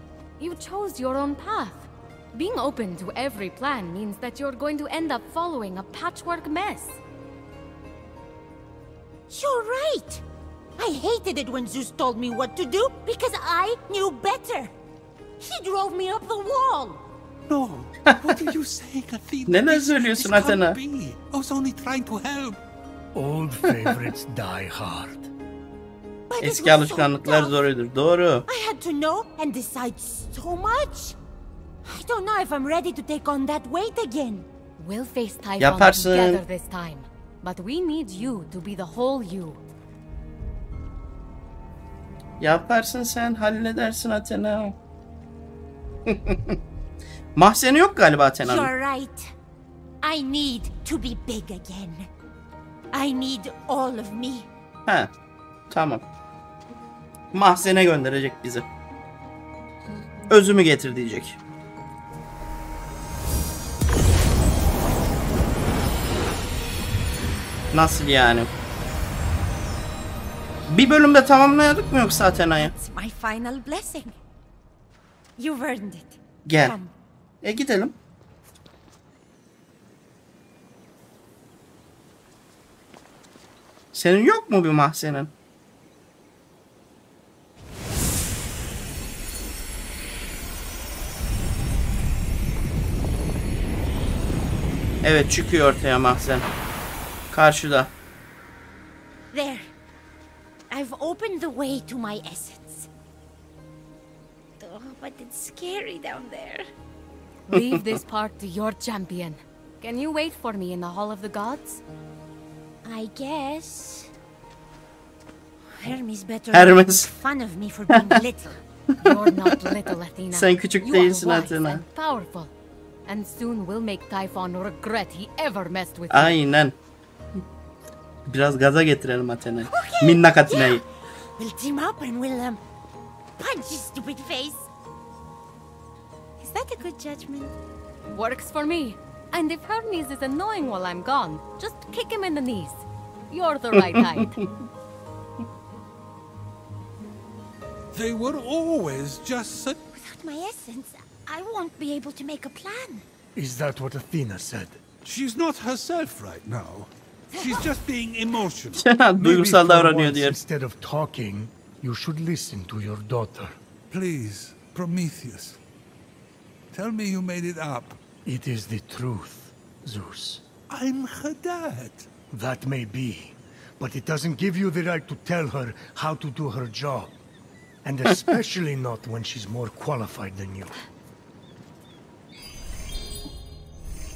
You chose your own path. Being open to every plan means that you're going to end up following a patchwork mess. You're right! I hated it when Zeus told me what to do because I knew better. He drove me up the wall. No. What are you saying, Athena? Neler This- söylüyorsun this can't Athena? be. I was only trying to help. Old favorites die hard. Eski alışkanlıklar tough. zorudur. Doğru. I had to know and decide so much. I don't know if I'm ready to take on that weight again. We'll face Typhon together this time. But we need you to be the whole you. Yaparsın sen halledersin Athena. Mahzeni yok galiba Athena'nın. You're right. I need to be big again. I need all of me. He. Tamam. Mahzene gönderecek bizi. Özümü getir diyecek. Nasıl yani? Bir bölümde tamamlayadık mı yoksa Athena'yı? It's my final blessing. You've earned it. Gel. E gidelim. Senin yok mu bir mahzenin? Evet çıkıyor ortaya mahzen. Karşıda. There. I've opened the way to my essence. Oh, but it's scary down there. Leave this part to your champion. Can you wait for me in the Hall of the Gods? I guess. Hermes better Hermes. make fun of me for being little. You're not little, Athena. Sen küçük you are değilsin wise Athena. and powerful. And soon we'll make Typhon regret he ever messed with you. Aynen. Biraz gaza getirelim Athena'yı. Minnak Athena'yı. We'll team up and we'll um punch his stupid face. Is that a good judgment? Works for me. And if Hermes is annoying while I'm gone, just kick him in the knees. You're the right height. They were always just such. Without my essence, I won't be able to make a plan. Is that what Athena said? She's not herself right now. She's just being emotional. Duygusal Maybe for davranıyor once, diye. Instead of talking, you should listen to your daughter. Please, Prometheus. Tell me you made it up. It is the truth, Zeus. I'm her dad. That may be, but it doesn't give you the right to tell her how to do her job. And especially not when she's more qualified than you.